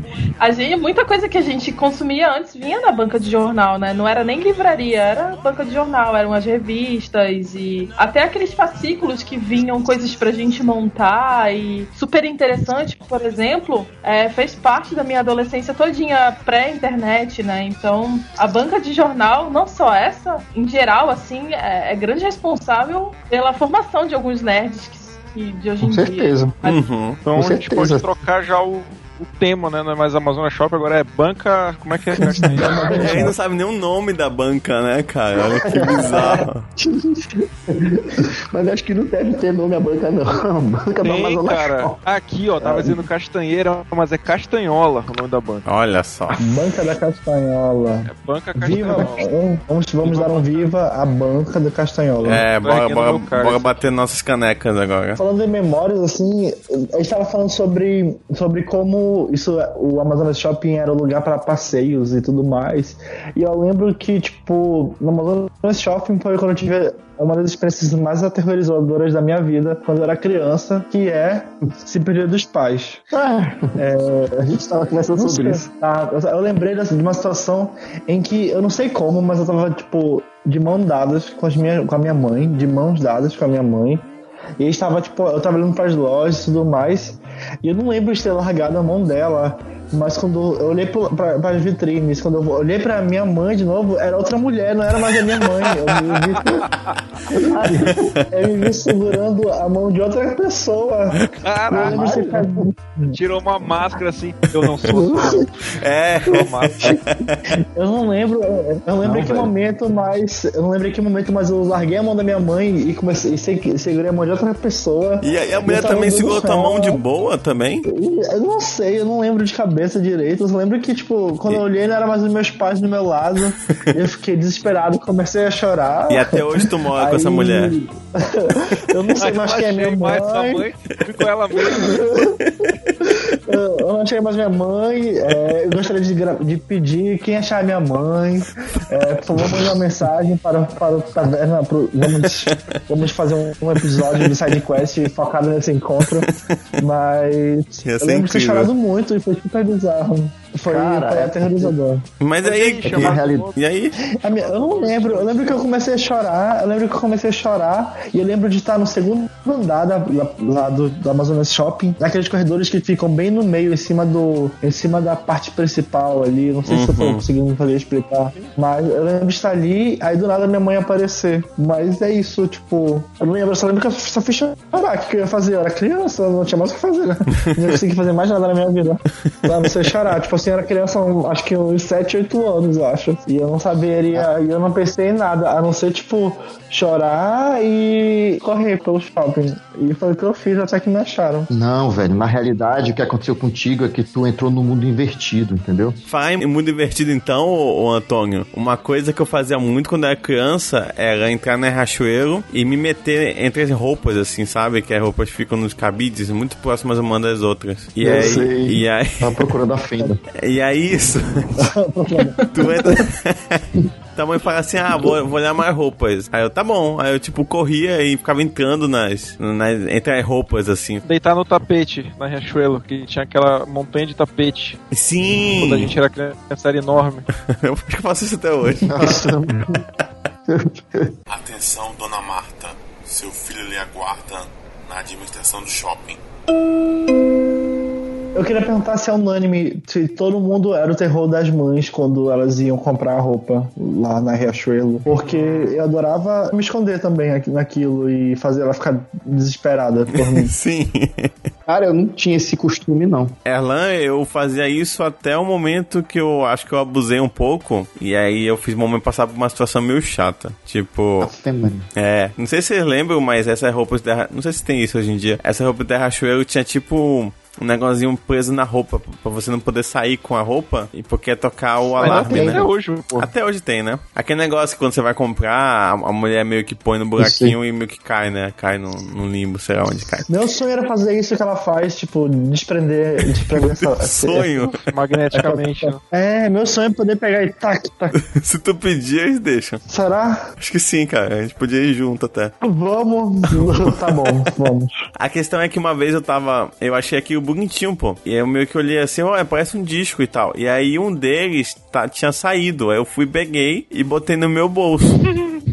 a gente, muita coisa que a gente consumia antes vinha da banca de jornal, né? Não era nem livraria, era banca de jornal, eram as revistas e até aqueles fascículos que vinham coisas pra gente montar e super interessante, por exemplo, é, fez parte da minha adolescência todinha pré-internet, né? Então, a banca de jornal, não só essa, em geral, assim, é, é grande responsável pela formação de alguns nerds que, que de hoje Com em dia. certeza. Mas- Uhum. Então Com a gente certeza. pode trocar já o, o tema, né? Não é mais Amazonas Shop, agora é banca. Como é que é? E aí não sabe nem o nome da banca, né, cara? Olha que bizarro. Mas acho que não deve ter nome a banca, não. A banca do Tem, Amazonas cara. Shop. Aqui, ó, tava dizendo Castanheira, mas é Castanhola o nome da banca. Olha só. Banca da Castanhola. É Banca Viva, Castanhola. vamos, vamos dar um viva à banca da Castanhola. É, bora, bora, bora bater nossas canecas agora. Falando em memórias, assim, a gente tava falando sobre, sobre como isso, o Amazonas Shopping era o lugar para passeios e tudo mais. E eu lembro que, tipo, no Amazonas Shopping foi quando eu tive uma das experiências mais aterrorizadoras da minha vida quando eu era criança, que é se perder dos pais. Ah, a gente tava conversando sobre isso. Ah, eu- eu lembrei dessa- de uma situação em que eu não sei como, mas eu tava, tipo, de mãos dadas com, as minha, com a minha mãe, de mãos dadas com a minha mãe. E estava, tipo, eu tava olhando pras lojas e tudo mais. E eu não lembro de ter largado a mão dela. Mas quando eu olhei pra, pras vitrines, quando eu olhei pra minha mãe de novo, era outra mulher, não era mais a minha mãe. Eu me vi, eu me vi segurando a mão de outra pessoa. Ficado- Tirou uma máscara assim. Eu não sou. É, uma máscara. Eu não lembro, eu não lembro Não, em que velho. momento, mas. Eu não lembro em que momento, mas eu larguei a mão da minha mãe e comecei e se- segurei a mão de outra pessoa. e aí a mulher também segurou tua mão de boa também? Eu não sei, eu não lembro de cabeça direito. Eu lembro que, tipo, quando eu olhei, não era mais os meus pais do meu lado. eu fiquei desesperado, comecei a chorar. E até hoje tu mora com essa Aí- mulher. eu não sei mais quem é minha mãe. mãe. Ficou ela mesma. Eu eu não achei mais minha mãe. é, eu gostaria de, de pedir quem achar minha mãe. É, por favor, mande uma mensagem para, para o Taverna. Pro, vamos, vamos fazer um, um episódio de SideQuest focado nesse encontro. Mas Ia eu lembro de ter incrível. chorado muito e foi super bizarro. Foi, Cara, é aterrorizador. Mas aí. É que na realidade. E aí? A minha- eu não lembro, eu lembro que eu comecei a chorar, eu lembro que eu comecei a chorar, e eu lembro de estar no segundo andar da, lá, lá do, do Amazonas Shopping, naqueles corredores que ficam bem no meio, em cima do. em cima da parte principal ali. Não sei se eu tô conseguindo fazer explicar. Mas eu lembro de estar ali, aí do nada minha mãe aparecer. Mas é isso, tipo, eu não lembro, eu só lembro que eu só fiz chorar. O que, eu ia fazer? Eu era criança, eu não tinha mais o que fazer, né? Não ia conseguir fazer mais nada na minha vida. Pra não ser chorar. Tipo assim, eu era criança, acho que uns 7, 8 anos, eu acho. E eu não saberia, e eu não pensei em nada, a não ser, tipo, chorar e correr pelo shopping. E foi o que eu fiz até que me acharam. Não, velho, na realidade o que aconteceu contigo é que tu entrou no mundo invertido, entendeu? Faz muito divertido então, ô, ô, Antônio. Uma coisa que eu fazia muito quando era criança era entrar na Riachuelo e me meter entre as roupas, assim, sabe? Que as roupas ficam nos cabides, muito próximas uma das outras. E Eu aí, sei. E aí, Tava procurando a fenda. e aí isso. tu entra. Tua mãe fala assim: ah, vou, vou olhar mais roupas. Aí eu, tá bom. Aí eu, tipo, corria e ficava entrando nas, nas entre as roupas, assim. Deitar no tapete na Riachuelo, que tinha aquela montanha de tapete. Sim! Quando a gente era criança, era enorme. eu acho que eu faço isso até hoje. Atenção, dona Marta. Seu filho lhe aguarda na administração do shopping. Eu queria perguntar se é unânime, se todo mundo era o terror das mães quando elas iam comprar a roupa lá na Riachuelo. Porque eu adorava me esconder também aqui- naquilo e fazer ela ficar desesperada por mim. Sim. Cara, eu não tinha esse costume, não. Erlan, eu fazia isso até o momento que eu acho que eu abusei um pouco. E aí eu fiz o momento passar por uma situação meio chata. Tipo. Até, mano. É, não sei se vocês lembram, mas essa roupa de terra. Não sei se tem isso hoje em dia. Essa roupa de terrachoeiro tinha tipo. Um negocinho preso na roupa, pra você não poder sair com a roupa e porque tocar o Mas alarme, tem né? até hoje, pô. Até hoje tem, né? Aquele negócio que quando você vai comprar, a, mulher meio que põe no buraquinho e meio que cai, né? Cai no, no limbo, sei lá onde cai. Meu sonho era fazer isso que ela faz, tipo, desprender, desprender essa. Sonho. Magneticamente, né? É, meu sonho é poder pegar e tac, tac. Se tu pedir, eles deixam. Será? Acho que sim, cara. A gente podia ir junto até. Vamos. tá bom, vamos. A questão é que uma vez eu tava. Eu achei aquilo bonitinho, pô. E eu meio que olhei assim, olha, parece um disco e tal. E aí um deles tá, tinha saído. Aí eu fui, peguei e botei no meu bolso.